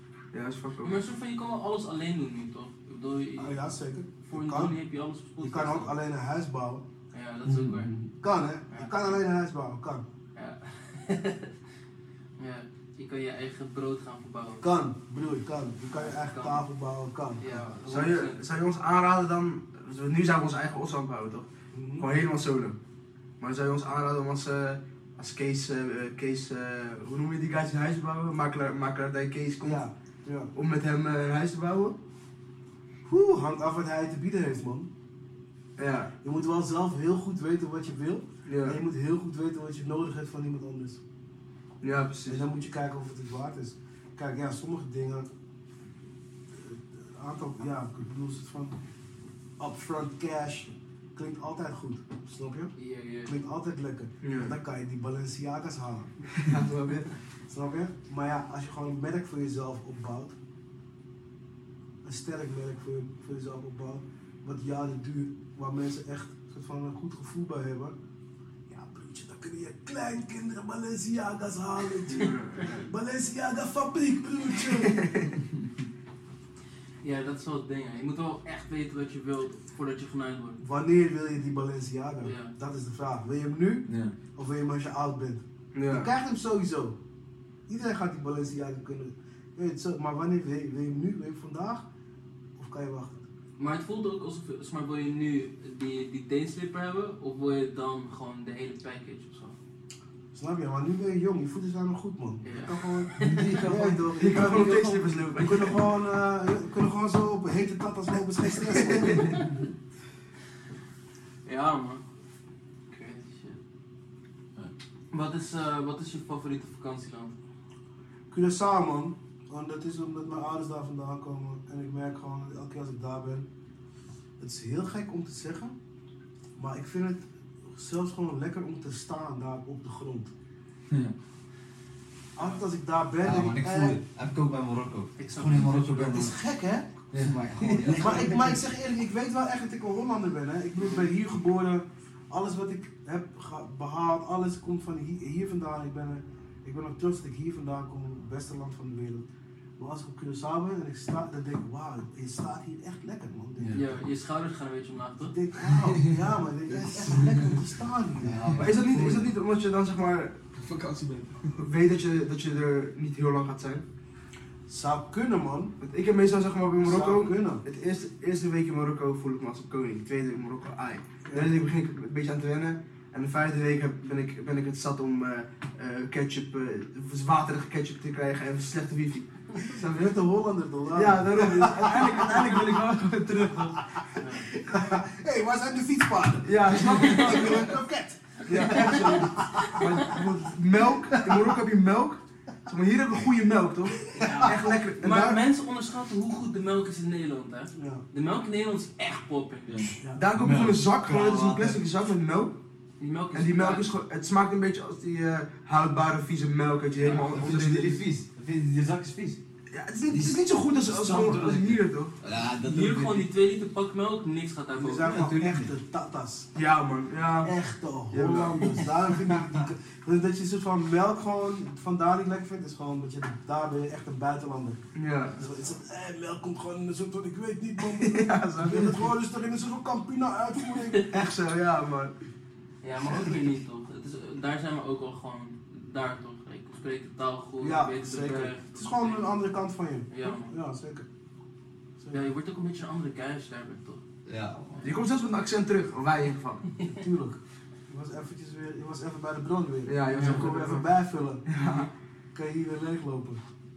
Ja, dat is fuck Maar soort van, je kan wel alles alleen doen nu, toch? Ik bedoel, je, Ah, ja, zeker. voor Je een kan. heb je alles op Je kan ook alleen een huis bouwen. Ja, dat is ook waar. Hmm. Kan hè? Je kan alleen een huis bouwen, kan. Ja. ja. Je kan je eigen brood gaan verbouwen. Kan, broer, kan. Je kan je eigen Kan. tafel bouwen, kan. Ja, Zou je, zou je ons aanraden dan... Nu zijn we onze eigen os aan het bouwen, toch? Mhm. Gewoon helemaal solo. Maar zou je ons aanraden om als, eh, als Kees, eh, Kees eh, hoe noem je die guys in huis te bouwen? Makelaar, makelaar die Kees komt Ja, ja. om met hem eh, een huis te bouwen? Oeh, hangt af wat hij te bieden heeft man. Ja. Je moet wel zelf heel goed weten wat je wil. Ja, En je moet heel goed weten wat je nodig hebt van iemand anders. ja En precies. dan moet je kijken of het het waard is. Kijk, ja, sommige dingen. Een aantal, ja, ik bedoel, het van upfront cash klinkt altijd goed. Snap je? Klinkt altijd lekker. En dan kan je die Balenciaga's halen. Snap je? Snap je? Maar ja, als je gewoon een merk voor jezelf opbouwt, een sterk merk voor, je, voor jezelf opbouwt, wat jaren duurt, waar mensen echt van een goed gevoel bij hebben. Ja, broertje, dan kun je kleinkinderen Balenciaga's halen. Balenciaga fabriek, broertje. Ja, dat is wel het ding. hè. Je moet wel echt weten wat je wilt voordat je genaaid wordt. Wanneer wil je die Balenciaga? Ja. Dat is de vraag. Wil je hem nu Ja. of wil je hem als je oud bent? Je Ja. krijgt hem sowieso. Iedereen gaat die Balenciaga kunnen. Je weet het zo, maar wanneer wil je, wil je hem nu? Wil je hem vandaag? Of kan je wachten? Maar het voelt ook alsof, zeg maar, wil je nu die, die teenslipper hebben of wil je dan gewoon de hele package of zo? Snap je? Maar nu ben je jong, je voeten zijn nog goed man. Ja. Je kan gewoon. Je kan gewoon, door- Je kan gewoon je teenslippers We lopen. kunnen gewoon, eh, we kunnen gewoon zo op hete tatas lopen, is geen stress. Ja man. Crazy shit. Wat is, eh, wat is je favoriete vakantieland? Curaçao man. Want dat is omdat mijn ouders daar vandaan komen. En ik merk gewoon dat elke keer als ik daar ben. Het is heel gek om te zeggen. Maar ik vind het zelfs gewoon lekker om te staan daar op de grond. Ja. Altijd als ik daar ben. Ja, man, ik voel het. Heb ik ook bij Marokko. Ik Gewoon in Marokko ben Het is gek hè? Ja, maar gewoon, ja. Maar ik, maar ik zeg eerlijk, ik weet wel echt dat ik een Hollander ben. Hè. Ik ben- hier geboren. Alles wat ik heb behaald, alles komt van hier, hier vandaan. Ik ben, er- ik ben ook trots dat ik hier vandaan kom, het beste land van de wereld. Maar als ik op Curaçao ben en ik sta, dan denk ik, wauw, je staat hier echt lekker man. Dan denk. Ja, je schouders gaan een beetje omlaag toch? Ik denk, wauw, ja man, het is echt lekker om te staan hier. Ja, Maar is dat, niet, is dat niet omdat je dan zeg maar Vakantie bent. weet dat je, dat je er niet heel lang gaat zijn? Zou kunnen man. Want ik heb meestal zeg maar in Zou Marokko, kunnen. het eerste, eerste week in Marokko voel ik me als een koning. De tweede week in Marokko, ai. Derde week begin ik een beetje aan te wennen. En de vijfde week ben ik, ben ik het zat om eh, eh, ketchup, eh, waterige ketchup te krijgen en slechte wifi. Zijn we net de Hollander toch? Ja, daarom. Dus uiteindelijk, uiteindelijk wil ik wel gewoon terug. toch? Hé, hey, waar zijn de fietspaden? Ja, snap je? Ik wil een kroket. Ja, echt zo. Maar melk, in Marokko heb je melk. Zeg maar, hier hebben we goede melk, toch? Echt lekker. En Maar daar, mensen onderschatten hoe goed de melk is in Nederland hè. Ja. De melk in Nederland is echt popping. Ja. daar koop je gewoon een zak, gewoon, dat is een plastic zak met melk. Die melk is En die melk is gewoon, het smaakt een beetje als die eh, houdbare vieze melk dat je helemaal onder vinden jullie vies? Vinden die zak is vies? Ja, het is niet, het is niet zo goed als, als, als, als hier, toch? Ja, dat Hier gewoon die 2 liter pak melk, niks gaat Die daarvoor. zijn gewoon natuurlijk echte tatas. Ja, man. Ja. Echte Ja, Hollanders. Daarom vind ik die, dat je een soort van melk gewoon vandaar niet lekker vindt, is gewoon dat je daar ben je echt een buitenlander. Ja. Dus eh, melk komt gewoon in een soort van, ik weet niet man. Ja, zo. Ik wil het gewoon dus toch in een soort van Campina uitvoering. Echt zo, ja, man. Ja, maar ook hier niet toch. Het is, daar zijn we ook al gewoon, daar toch. Ik spreek de taal goed, Ja, ik weet het zeker. weg. Het is gewoon een andere kant van je. Ja, man. Ja, zeker. Ja, je wordt ook een beetje een andere bent toch. Ja. Je komt zelfs met een accent terug, wij in ieder geval. Tuurlijk. Je was eventjes weer, je was even bij de bron weer. Ja, je was Dan even bijvullen. Ja. Kan je hier weer leeglopen.